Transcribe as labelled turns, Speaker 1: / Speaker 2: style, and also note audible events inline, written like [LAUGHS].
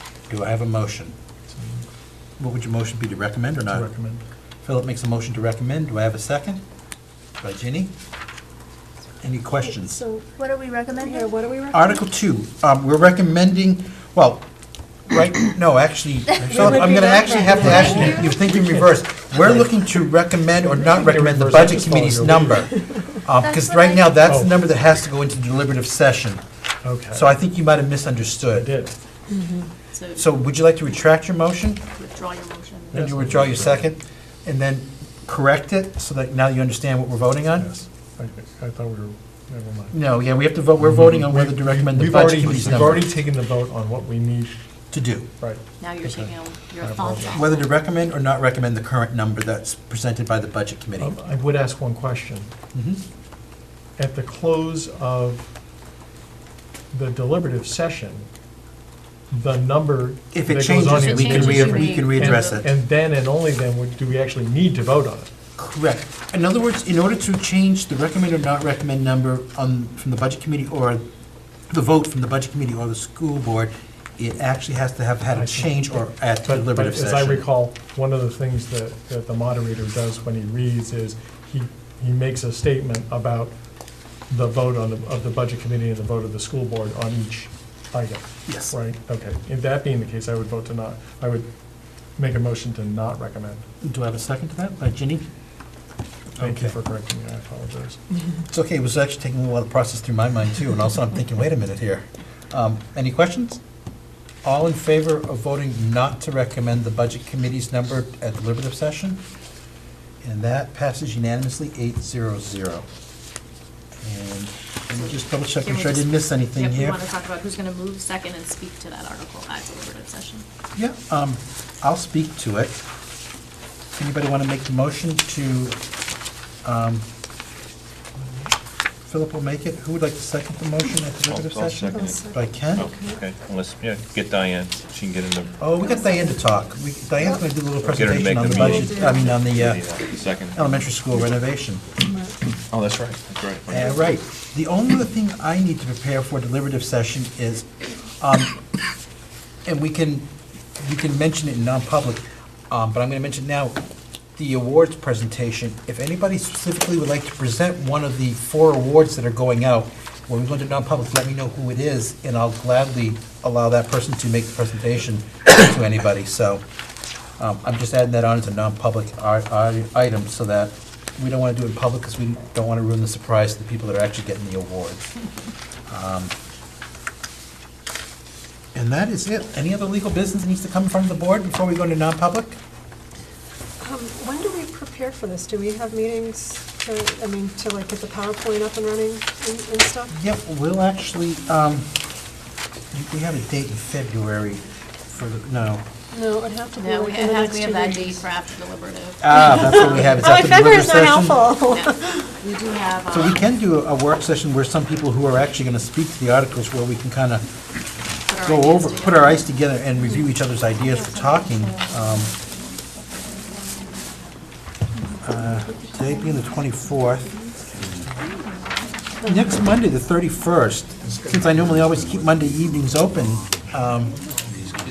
Speaker 1: Do I have a motion? What would your motion be, to recommend or
Speaker 2: To
Speaker 1: not?
Speaker 2: recommend.
Speaker 1: Philip makes a motion to recommend. Do I have a second? By Ginny? Any questions?
Speaker 3: So what are we recommending?
Speaker 4: Yeah, what are we recommending?
Speaker 1: Article 2, um, we're recommending, well, right,
Speaker 3: [COUGHS]
Speaker 1: no, actually, Philip, I'm going to actually have to ask you, you're thinking reverse. We're looking to recommend or not recommend the Budget Committee's number. Because
Speaker 3: That's
Speaker 1: right now,
Speaker 3: what I-
Speaker 1: that's the
Speaker 2: Oh.
Speaker 1: number that has to go into deliberative session.
Speaker 2: Okay.
Speaker 1: So I think you might have
Speaker 2: I
Speaker 1: misunderstood.
Speaker 2: did.
Speaker 1: So would you like to retract your motion?
Speaker 5: Withdraw your motion.
Speaker 1: And
Speaker 2: Yes.
Speaker 1: you withdraw your second? And then correct it so that now you understand what we're voting on?
Speaker 2: Yes. I I thought we were, never mind.
Speaker 1: No, yeah, we have to vote, we're voting on whether to
Speaker 2: We've-
Speaker 1: recommend the
Speaker 2: we've
Speaker 1: budget
Speaker 2: already-
Speaker 1: committee's
Speaker 2: We've
Speaker 1: number
Speaker 2: already taken the vote on what we need,
Speaker 1: to do.
Speaker 2: right.
Speaker 5: Now you're
Speaker 2: Okay.
Speaker 5: taking your
Speaker 2: I
Speaker 5: thoughts
Speaker 2: apologize.
Speaker 5: out.
Speaker 1: Whether to recommend or not recommend the current number that's presented by the budget committee.
Speaker 2: Um, I would ask one question.
Speaker 1: Mhm.
Speaker 2: At the close of the deliberative session, the number
Speaker 1: If
Speaker 2: that
Speaker 1: it
Speaker 2: goes
Speaker 1: changes,
Speaker 2: on
Speaker 5: If it
Speaker 2: in-
Speaker 1: we can
Speaker 5: changes,
Speaker 1: re,
Speaker 5: you
Speaker 1: we can
Speaker 5: may-
Speaker 1: readdress
Speaker 2: And-
Speaker 1: it.
Speaker 2: And then, and only then, would- do we actually need to vote on it.
Speaker 1: Correct. In other words, in order to change the recommend or not recommend number on, from the budget committee or the vote from the budget committee or the school board, it actually has to have had
Speaker 2: I
Speaker 1: a
Speaker 2: see.
Speaker 1: change or at
Speaker 2: But-
Speaker 1: deliberative
Speaker 2: But
Speaker 1: session.
Speaker 2: as I recall, one of the things that, that the moderator does when he reads is, he, he makes a statement about the vote on, the- of the budget committee and the vote of the school board on each item,
Speaker 1: Yes.
Speaker 2: right? Okay, if that being the case, I would vote to not, I would make a motion to not recommend.
Speaker 1: Do I have a second to that by Ginny?
Speaker 2: Thank you
Speaker 1: Okay.
Speaker 2: for correcting me, I apologize.
Speaker 1: It's okay, it was actually taking a lot of process through my mind too, and also I'm thinking, wait a minute here. Um, Any questions? All in favor of voting not to recommend the Budget Committee's number at deliberative session? And that passes unanimously, eight zero zero. And let me just double check,
Speaker 5: Can
Speaker 1: make
Speaker 5: we
Speaker 1: sure I
Speaker 5: just-
Speaker 1: didn't miss anything
Speaker 5: Yep, we
Speaker 1: here.
Speaker 5: want to talk about who's going to move second and speak to that article at deliberative session.
Speaker 1: Yeah, um, I'll speak to it. Anybody want to make the motion to, um, Philip will make it. Who would like to second the motion at
Speaker 6: I'll-
Speaker 1: deliberative
Speaker 6: I'll
Speaker 1: session?
Speaker 6: second it.
Speaker 1: By Ken?
Speaker 6: Oh, Okay, unless, yeah, get Diane, she can get in the,
Speaker 1: Oh, we got Diane to talk. We- Diane's going to do a little
Speaker 6: Get her to
Speaker 1: presentation
Speaker 6: make
Speaker 1: on
Speaker 6: the
Speaker 1: the budget, I mean, on the
Speaker 6: the
Speaker 1: uh,
Speaker 6: second.
Speaker 1: elementary school renovation.
Speaker 6: Oh, that's right, that's right.
Speaker 1: Uh, Right. The only other thing I need to prepare for deliberative session is, um, and we can, you can mention it in non-public, um, but I'm going to mention now, the awards presentation. If anybody specifically would like to present one of the four awards that are going out, when we go into non-public, let me know who it is, and I'll gladly allow that person to make the presentation to anybody. So um, I'm just adding that on as a non-public i- i- item so that we don't want to do it in public because we don't want to ruin the surprise to the people that are actually getting the awards. Um, And that is it. Any other legal business that needs to come in front of the board before we go into non-public?
Speaker 4: Um, When do we prepare for this? Do we have meetings to, I mean, to like get the PowerPoint up and running and and stuff?
Speaker 1: Yep, we'll actually, um, we have a date in February for, the no.
Speaker 4: No, it'd have to be
Speaker 5: No, we
Speaker 4: like in the
Speaker 5: have,
Speaker 4: next
Speaker 5: we
Speaker 4: two
Speaker 5: have that date
Speaker 4: weeks.
Speaker 5: for after deliberative.
Speaker 1: Ah, that's what we have. It's
Speaker 4: Oh, my
Speaker 1: after the
Speaker 4: finger
Speaker 1: deliberative
Speaker 4: is not
Speaker 1: session.
Speaker 4: helpful.
Speaker 5: Yeah. We do
Speaker 1: [LAUGHS]
Speaker 5: have.
Speaker 1: So we
Speaker 5: um,
Speaker 1: can do a a work session where some people who are actually going to speak to the articles where we can kind of
Speaker 5: put our
Speaker 1: go
Speaker 5: ideas
Speaker 1: over, put our
Speaker 5: together.
Speaker 1: eyes together and review each other's ideas for talking. um, uh, Today being the 24th. Next Monday, the 31st, since I normally always keep Monday evenings open um,